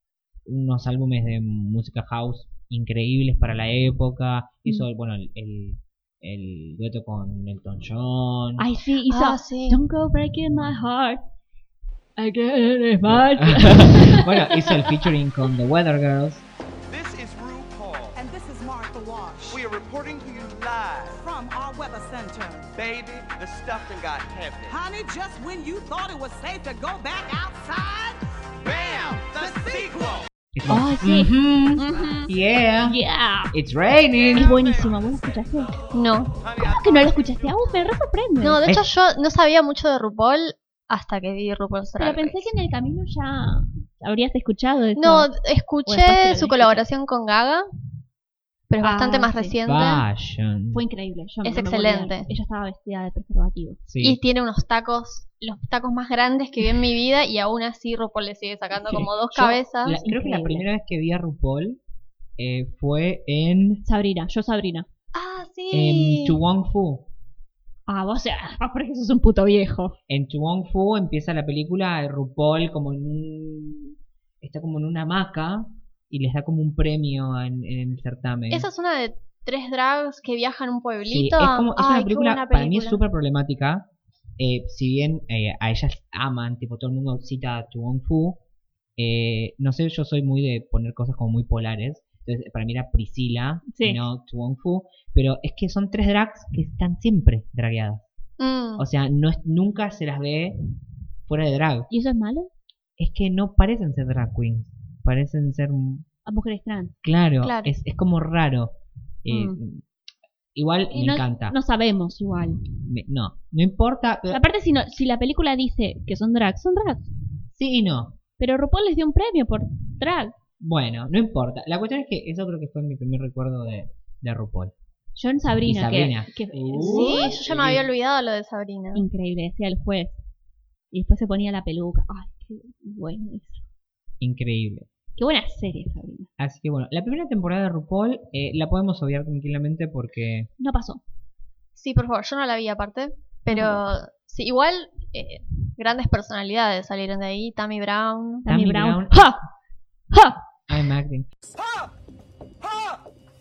unos álbumes de música house increíbles para la época, hizo, bueno, el, el, el dueto con Elton John. Ay, sí, hizo. Ah, sí. Don't go breaking my heart. I get it, it's mine. bueno, hizo el featuring con The Weather Girls. This is RuPaul. And this is Martha Wash We are reporting to you live. from our weather center. Baby, the stuff done got heavy. Honey, just when you thought it was safe to go back outside, Bam! The sequel! que es como, Ay, sí. "Mhm, Ujú. yeah, Yeah. it's raining. Ah. Es buenísima, ¿vos la escuchaste? No. Honey, ¿Cómo que no la escuchaste? Ah, vos me re sorprende. No, de hecho Es- yo no sabía mucho de RuPaul hasta que vi RuPaul's pero Drag pensé Race. que en el camino ya habrías escuchado eso. No, O después te lo escuché dije. su colaboración con Gaga, pero es Ah, bastante más sí. reciente. Fashion. Fue increíble. yo Es no me puedo olvidar. excelente. Ella estaba vestida de preservativo. Sí. Y tiene unos tacos, los tacos más grandes que vi en mi vida y aún así RuPaul le sigue sacando como dos Yo cabezas. la- creo que la Increíble. primera vez que vi a RuPaul eh, fue en, Sabrina, yo Sabrina. Ah, sí. en Tu Wong Fu. Ah, vos, ah, porque sos un puto viejo. En Tu Wong Fu empieza la película, RuPaul como en un, está como en una hamaca y les da como un premio en, en el certamen. Esa es una de tres drags que viajan a un Sí, pueblito. es, como, es Ay, una qué película, buena para mí es película. súper problemática. eh, si bien eh, a ellas aman, tipo todo el mundo cita a Tu Wong Fu, eh, no sé, yo soy muy de poner cosas como muy polares. Entonces, para mí era Priscila, Sí. y no Tu Wong Fu. Pero es que son tres drags que están siempre dragueadas. Mm. O sea, no es- nunca se las ve fuera de drag. ¿Y eso es malo? Es que no parecen ser drag queens. Parecen ser A mujeres trans. Claro, Claro. Es, es como raro. Eh, Mm. Igual Y me no, encanta. No sabemos igual. Me- no, no importa. pero- Aparte, si, no, si la película dice que son drags, son drags. sí y no. Pero RuPaul les dio un premio por drag. Bueno, no importa. La cuestión es que eso creo que fue mi primer recuerdo de, de RuPaul. Yo en Sabrina. Y Sabrina. Que, que- Uh. Sí, yo ya me había olvidado lo de Sabrina. Mm. Increíble, decía el juez. Y después se ponía la peluca. Ay, qué bueno eso. Increíble. Qué buena serie, Sabrina. Así que bueno, la primera temporada de RuPaul eh, la podemos obviar tranquilamente porque No pasó. Sí, por favor, yo no la vi aparte. Pero sí, igual eh, grandes personalidades salieron de ahí. Tammy Brown. Tammy, Tammy Brown. Brown. ¡Ja! ¡Ja! I'm acting.